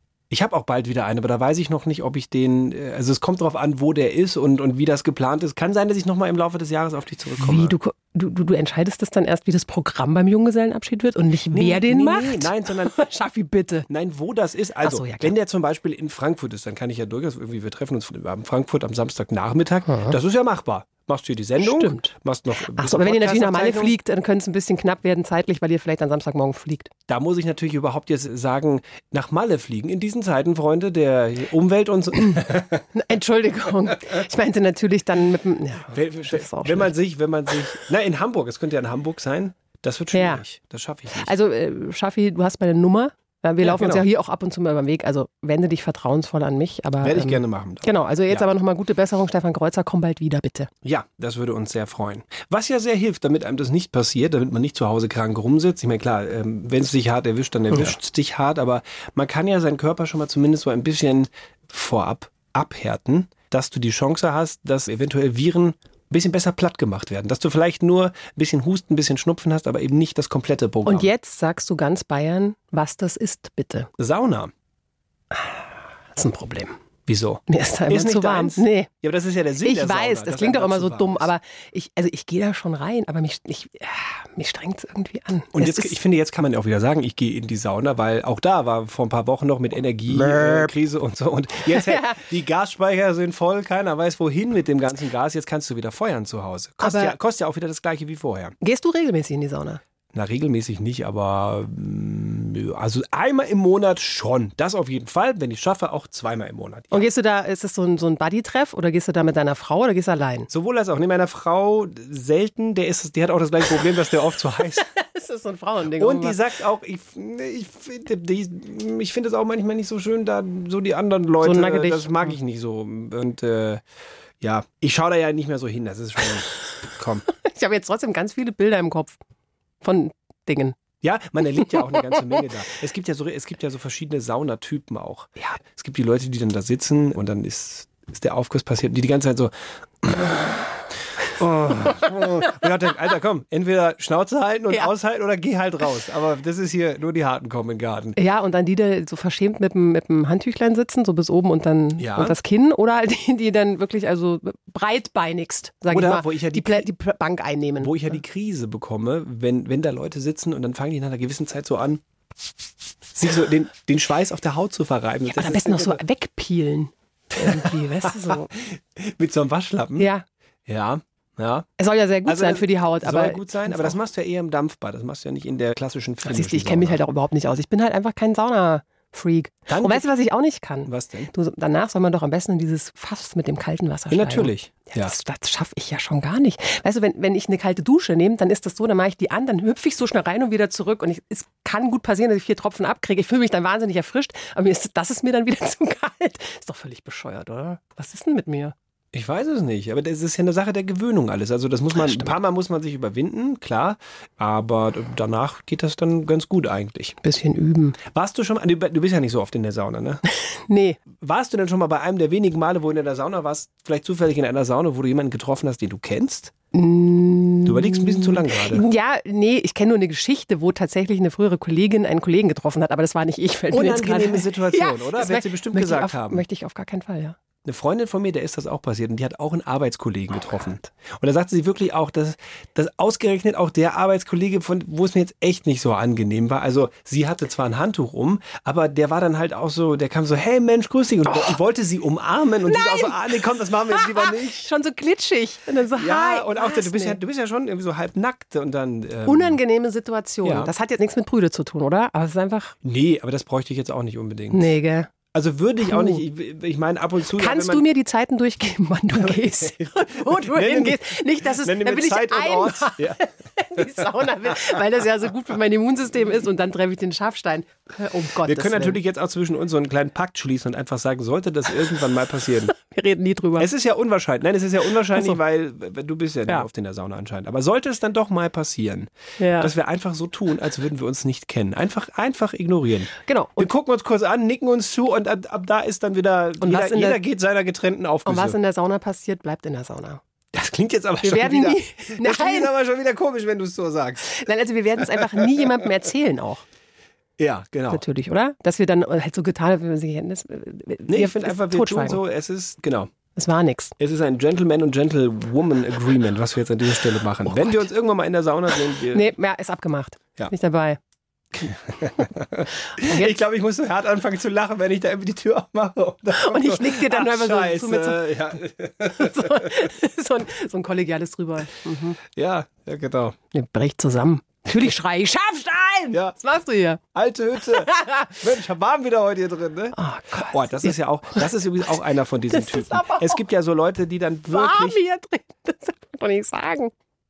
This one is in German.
ich habe auch bald wieder einen, aber da weiß ich noch nicht, ob ich den, äh, also es kommt drauf an, wo der ist und, und wie das geplant ist. Kann sein, dass ich nochmal im Laufe des Jahres auf dich zurückkomme. Wie, du, ko- du, du, du entscheidest das dann erst, wie das Programm beim Junggesellenabschied wird und nicht wer den nee, macht? Nee, nein, sondern Schaffi, bitte. Nein, wo das ist. Also, so, ja, klar. wenn der zum Beispiel in Frankfurt ist, dann kann ich ja durchaus irgendwie, wir treffen uns in Frankfurt am Samstagnachmittag. Das ist ja machbar. Machst hier die Sendung, Stimmt. machst noch. Ach machst so, noch aber wenn ihr natürlich nach Malle Podcast-Aufzeichnung. fliegt, dann könnte es ein bisschen knapp werden zeitlich, weil ihr vielleicht am Samstagmorgen fliegt. Da muss ich natürlich überhaupt jetzt sagen, nach Malle fliegen in diesen Zeiten, Freunde, der Umwelt und so. Entschuldigung. Ich meinte natürlich dann mit dem. Ja, wenn, Schiff ist auch wenn man sich, wenn man sich. Na, in Hamburg, es könnte ja in Hamburg sein. Das wird Ja. schwierig. Das schaffe ich nicht. also, äh, Schaffi, du hast meine Nummer. Ja, Wir Ja, laufen uns genau. ja hier auch ab und zu mal über den Weg. Also wende dich vertrauensvoll an mich. Aber, Werde ich ähm, gerne machen. Genau, also jetzt Ja. aber nochmal gute Besserung, Stefan Kreuzer, komm bald wieder, bitte. Ja, das würde uns sehr freuen. Was ja sehr hilft, damit einem das nicht passiert, damit man nicht zu Hause krank rumsitzt. Ich meine, klar, ähm, wenn es dich hart erwischt, dann erwischt es dich hart, aber man kann ja seinen Körper schon mal zumindest so ein bisschen vorab abhärten, dass du die Chance hast, dass eventuell Viren ein bisschen besser platt gemacht werden. Dass du vielleicht nur ein bisschen Husten, ein bisschen Schnupfen hast, aber eben nicht das komplette Programm. Und jetzt sagst du ganz Bayern, was das ist, bitte. Sauna. Das ist ein Problem. Wieso? Mir ist da immer Ist nicht zu warm. deins? Nee. Ja, aber das ist ja der Sinn Ich der weiß, Sauna, das dass klingt doch einem immer zu so warm dumm, ist. aber ich, also ich gehe da schon rein, aber mich, ich, ah, mich strengt es irgendwie an. Und Es jetzt, ist- ich finde, jetzt kann man auch wieder sagen, ich gehe in die Sauna, weil auch da war vor ein paar Wochen noch mit Energiekrise äh, Krise und so. Und jetzt, hey, die Gasspeicher sind voll, keiner weiß wohin mit dem ganzen Gas. Jetzt kannst du wieder feuern zu Hause. Kostet, Aber- ja, kostet ja auch wieder das gleiche wie vorher. gehst du regelmäßig in die Sauna? Na, regelmäßig nicht, aber mm, nö. Also einmal im Monat schon. Das auf jeden Fall. Wenn ich schaffe, auch zweimal im Monat. Und gehst du da, ist das so ein, so ein Buddy-Treff oder gehst du da mit deiner Frau oder gehst du allein? Sowohl als auch. Ne, meiner Frau selten. Der ist, die hat auch das gleiche Problem, dass der oft zu heiß ist. Das ist so ein Frauending. Und die irgendwas. sagt auch, ich, ich, finde- die- ich finde es auch manchmal nicht so schön, da so die anderen Leute, So nackig. das mag ich nicht so. Und äh, ja, ich schaue da ja nicht mehr so hin, das ist schon, komm. ich habe jetzt trotzdem ganz viele Bilder im Kopf von Dingen. Ja, man erlebt ja auch eine ganze Menge da. Es gibt ja so, es gibt ja so verschiedene Saunatypen auch. Ja. Es gibt die Leute, die dann da sitzen und dann ist, ist der Aufguss passiert und die die ganze Zeit so. Oh, oh. Ja, denk, Alter, komm, entweder Schnauze halten und Ja. aushalten oder geh halt raus. Aber das ist hier nur die Harten kommen in den Garten. Ja, und dann die, die so verschämt mit dem, mit dem Handtüchlein sitzen, so bis oben und dann Ja. und das Kinn. Oder halt die, die dann wirklich also breitbeinigst, sag Oder ich mal, wo ich ja die- die, Plä- die Pl- Bank einnehmen. Wo ich ja die Krise bekomme, wenn, wenn da Leute sitzen und dann fangen die nach einer gewissen Zeit so an, sich so den, den Schweiß auf der Haut zu verreiben. Oder Also am besten noch so wegpeelen. Irgendwie, weißt du so. mit so einem Waschlappen. Ja. ja. ja. Es soll ja sehr gut sein das für die Haut. Also Soll aber gut sein, ich aber das find's machst du ja eher im Dampfbad. Das machst du ja nicht in der klassischen auch- Film. Siehst du, ich kenne mich halt auch überhaupt nicht aus. Ich bin halt einfach kein Sauna-Freak. Dann- Und weißt du, was ich auch nicht kann? Was denn? Du, danach soll man doch am besten in dieses Fass mit dem kalten Wasser Ja, steigen. natürlich. Ja, Das, das schaffe ich ja schon gar nicht. Weißt du, wenn, wenn ich eine kalte Dusche nehme, dann ist das so, dann mache ich die an, dann hüpfe ich so schnell rein und wieder zurück. Und ich, es kann gut passieren, dass ich vier Tropfen abkriege. Ich fühle mich dann wahnsinnig erfrischt, aber mir ist, das ist mir dann wieder zu kalt. Ist doch völlig bescheuert, oder? Was ist denn mit mir? Ich weiß es nicht, aber das ist ja eine Sache der Gewöhnung alles. Also das muss man, ein paar Mal muss man sich überwinden, klar, aber danach geht das dann ganz gut eigentlich. Bisschen üben. Warst du schon mal, du du bist ja nicht so oft in der Sauna, ne? Nee, Warst du denn schon mal bei einem der wenigen Male, wo du in der Sauna warst, vielleicht zufällig in einer Sauna, wo du jemanden getroffen hast, den du kennst? Mm. Du überlegst ein bisschen zu lang gerade. Ja, nee, ich kenne nur eine Geschichte, wo tatsächlich eine frühere Kollegin einen Kollegen getroffen hat, aber das war nicht ich. Fällt mir jetzt gerade Unangenehme ein. Situation, oder? das Wird mö- sie bestimmt möchte ich gesagt auf, haben. Möchte ich auf gar keinen Fall, ja. Eine Freundin von mir, der ist das auch passiert und die hat auch einen Arbeitskollegen getroffen. und da sagte sie wirklich auch, dass, dass ausgerechnet auch der Arbeitskollege, von wo es mir jetzt echt nicht so angenehm war. Also sie hatte zwar ein Handtuch um, aber der war dann halt auch so, der kam so, hey Mensch, grüß dich und wo- wollte sie umarmen und sie war auch so, ah nee, komm, das machen wir jetzt lieber nicht. Schon so glitschig. Und dann so, Ja, hi. und auch, was du bist ja, denn? du bist ja schon irgendwie so halb nackt und dann. Ähm, Unangenehme Situation. Ja. Das hat jetzt nichts mit Brüde zu tun, oder? Aber es ist einfach. Nee, aber das bräuchte ich jetzt auch nicht unbedingt. Nee, gell. Also würde ich auch Puh. nicht. Ich, ich meine, ab und zu. ja, Kannst wenn du man- mir die Zeiten durchgeben, wann du gehst? Wo du Nenne hingehst? Nicht, dass es. Nenne dann mir will ich Zeit und einmal Ort. Ja. in die Sauna will, weil das ja so gut für mein Immunsystem ist und dann treffe ich den Schafstein. Um Gottes Wir können Willen. natürlich jetzt auch zwischen uns so einen kleinen Pakt schließen und einfach sagen, sollte das irgendwann mal passieren. Wir reden nie drüber. es ist ja unwahrscheinlich. Nein, es ist ja unwahrscheinlich, Ach so. weil äh, du bist ja, nicht Ja. oft in der Sauna anscheinend. Aber sollte es dann doch mal passieren, Ja. dass wir einfach so tun, als würden wir uns nicht kennen. Einfach, einfach ignorieren. Genau. wir Und- gucken uns kurz an, nicken uns zu und ab, ab da ist dann wieder Und jeder, was in jeder der- geht seiner getrennten und was Aufgabe. in der Sauna passiert, bleibt in der Sauna. Das klingt jetzt aber Wir schon werden wieder. nie- Das klingt Nein. aber schon wieder komisch, wenn du es so sagst. Nein, also wir werden es einfach nie jemandem erzählen auch. Ja, genau. Natürlich, oder? Dass wir dann halt so getan haben, wenn wir sie kennen. Das, äh, Nee, wir- ich finde das- einfach, wir tun totschweigen. so, es ist, genau. Es war nichts. Es ist ein Gentleman- und Gentlewoman-Agreement, was wir jetzt an dieser Stelle machen. Wenn wir uns irgendwann mal in der Sauna sehen, wir, Oh Nee, ja, ist abgemacht. Ja. Nicht dabei. ich glaube, ich muss so hart anfangen zu lachen, wenn ich da irgendwie die Tür aufmache. Und, dann- Und ich nick dir dann Ach, einfach so um zu mit so- Scheiße. ja. So, so, ein, so ein kollegiales drüber. Mhm. ja, ja, genau. Ne, Bricht zusammen. Natürlich schrei ich, Schafstein! Ja. Was machst du hier? Alte Hütte. Mensch, warm wieder heute hier drin, ne? Oh Gott. Boah, das ist ja auch, das ist übrigens auch einer von diesen Das ist Typen. aber auch- Es gibt ja so Leute, die dann warm wirklich hier drin. Das darf man doch nicht sagen.